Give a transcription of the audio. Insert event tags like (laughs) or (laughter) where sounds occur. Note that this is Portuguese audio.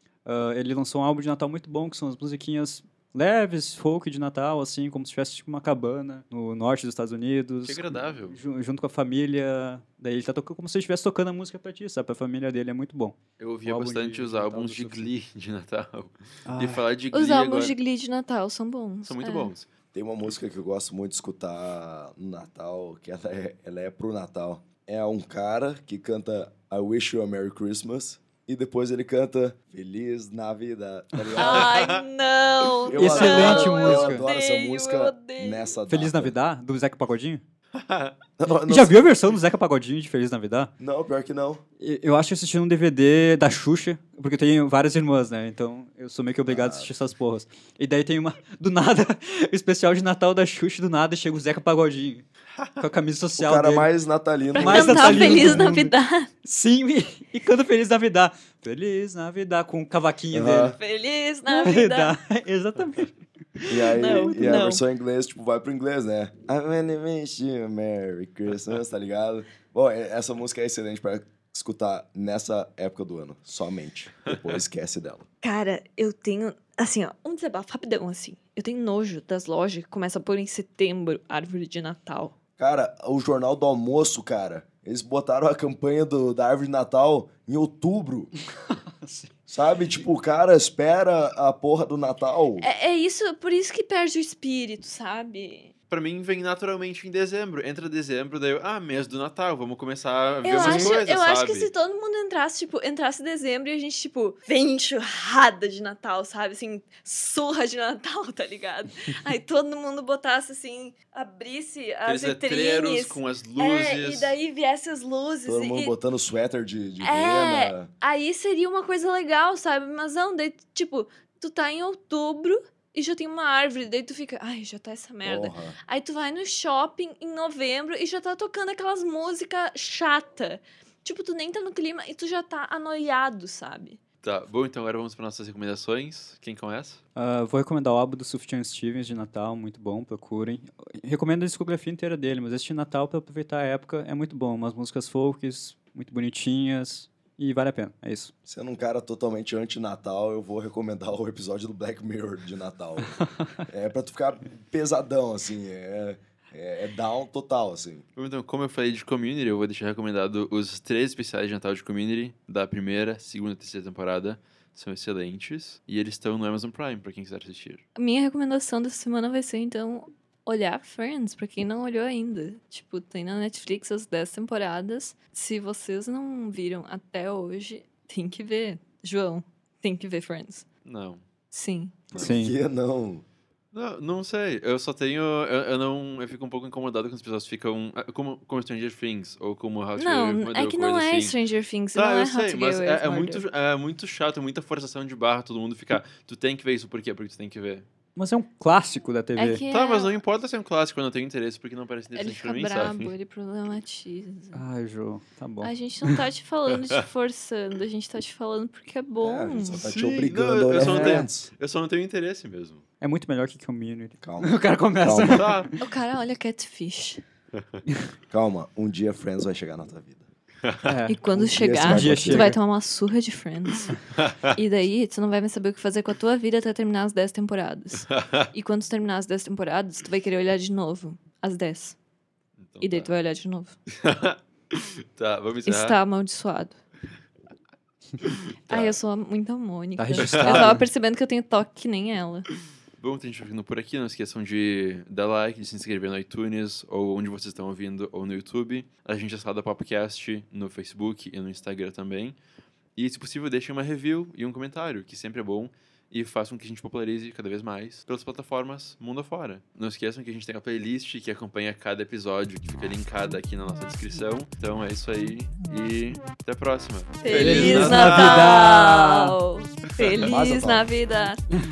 Ah, ele lançou um álbum de Natal muito bom, que são as musiquinhas leves, folk de Natal, assim, como se tivesse tipo, uma cabana no norte dos Estados Unidos. Que agradável. ju- junto com a família. Daí ele tá tocando como se ele estivesse tocando a música pra ti, sabe? Pra família dele, é muito bom. Eu ouvia álbum bastante de- os de Natal álbuns do de Sofia. Glee de Natal. Ah, E falar de Glee Os álbuns agora de Glee de Natal são bons. são muito é. bons. Tem uma música que eu gosto muito de escutar no Natal, que ela é, ela é pro Natal. É um cara que canta I Wish You a Merry Christmas e depois ele canta Feliz Navidad. Tá ligado? (laughs) Ai, não! Eu Excelente não, música. Eu Eu adoro essa odeio, música né? eu odeio. nessa data. Feliz Navidad, do Zeca Pagodinho? Não, não- Já viu a versão do Zeca Pagodinho de Feliz Navidad? Não, pior que não. E- Eu acho que assisti um DVD da Xuxa, porque eu tenho várias irmãs, né? Então eu sou meio que obrigado a Ah. assistir essas porras. E daí tem uma, do nada, (laughs) o especial de Natal da Xuxa, do nada chega o Zeca Pagodinho, com a (laughs) camisa O social cara dele. mais natalino. Pra Mais cantar natalino Feliz do mundo. Navidad. Sim, (laughs) e, e canta Feliz Navidad. Feliz Navidad, com o cavaquinho Aham. dele. Feliz (laughs) Navidad. Exatamente. E aí, Não, e a não. versão em inglês, tipo, vai pro inglês, né? I'm gonna wish you a Merry Christmas, tá ligado? Bom, e- essa música é excelente pra escutar nessa época do ano, somente. Depois esquece dela. Cara, eu tenho. Assim, ó, um desabafo rapidão, assim. Eu tenho nojo das lojas que começam a pôr em setembro árvore de Natal. Cara, o Jornal do Almoço, cara, eles botaram a campanha do, da Árvore de Natal (laughs) em outubro, sabe? Tipo, o cara espera a porra do Natal. É, é isso, por isso que perde o espírito, sabe? Pra mim, vem naturalmente em dezembro. Entra dezembro, daí eu, ah, mês do Natal, vamos começar a ver Eu, umas acho, coisas, eu sabe? acho que se todo mundo entrasse, tipo, entrasse dezembro e a gente, tipo, vem enxurrada de Natal, sabe? Assim, surra de Natal, (laughs) tá ligado? Aí todo mundo botasse, assim, abrisse as Aqueles letreiros vitrines. com as É, e luzes. daí viesse as luzes. Todo mundo e, botando suéter de, de É. rena. aí seria uma coisa legal, sabe? Mas não, daí, tipo, tu tá em outubro e já tem uma árvore, daí tu fica, ai, já tá essa merda. Porra. Aí tu vai no shopping em novembro e já tá tocando aquelas músicas chata. Tipo, tu nem tá no clima e tu já tá anoiado, sabe? Tá, bom, então agora vamos para nossas recomendações. Quem começa? Ah, vou recomendar o álbum do Sufjan Stevens de Natal, muito bom, procurem. Recomendo a discografia inteira dele, mas este Natal, pra aproveitar a época, é muito bom. Umas músicas folks, muito bonitinhas, e vale a pena, é isso. Sendo um cara totalmente anti-Natal, eu vou recomendar o episódio do Black Mirror de Natal. é pra tu ficar pesadão, assim. É, é, é down total, assim. Bom, Então, como eu falei de Community, eu vou deixar recomendado os três especiais de Natal de Community, da primeira, segunda e terceira temporada. São excelentes. E eles estão no Amazon Prime, pra quem quiser assistir. A minha recomendação dessa semana vai ser, então, olhar Friends, pra quem não olhou ainda. Tipo, tem na Netflix as 10 temporadas. Se vocês não viram até hoje, tem que ver. João, tem que ver Friends. Não. Sim. Por que não? Não, não sei. Eu só tenho. Eu, eu não. Eu fico um pouco incomodado quando as pessoas ficam. ah, Como, como Stranger Things, ou como How to Get Away with Não, Murder, é ou que não coisa é assim. Stranger Things, Tá, não eu é How sei, to Get mas Away é, with é Murder. muito, é muito chato, é muita forçação de barra todo mundo ficar. Tu tem que ver isso, por quê? Porque tu tem que ver. Mas é um clássico da TV. É que Tá, é- mas não importa se é um clássico, eu não tenho interesse, porque não parece ele interessante fica pra mim, brabo, sabe? ele problematiza. Ai, Jô, tá bom. A gente não tá te falando te forçando, a gente tá te falando porque é bom. É, a gente só tá te Sim, obrigando não, a eu olhar só não tenho- Friends. Eu só não tenho interesse mesmo. É muito melhor que Community. (laughs) Calma, O cara começa. calma, Tá, (laughs) O cara olha Catfish. calma. Um dia Friends vai chegar na tua vida. É. E quando Um dia chegar, esse dia tu chega. vai tomar uma surra de Friends. e daí, tu não vai mais saber o que fazer com a tua vida até terminar as 10 temporadas. E quando tu terminar as 10 temporadas, tu vai querer olhar de novo. As 10. então E daí tu tá. vai olhar de novo. Tá, vamos encerrar. Está amaldiçoado. Ai, eu sou muito a Mônica. Tá eu registrado. tava percebendo que eu tenho toque que nem ela. Bom, tem gente ouvindo por aqui. Não esqueçam de dar like, de se inscrever no iTunes, ou onde vocês estão ouvindo, ou no YouTube. A gente é da Popcast no Facebook e no Instagram também. E, se possível, deixem uma review e um comentário, que sempre é bom. E façam com que a gente popularize cada vez mais pelas plataformas mundo afora. Não esqueçam que a gente tem a playlist que acompanha cada episódio, que fica linkada aqui na nossa descrição. Então é isso aí e até a próxima. Feliz Navidad! Navidad! Feliz Mazel tov. (laughs) Navidad!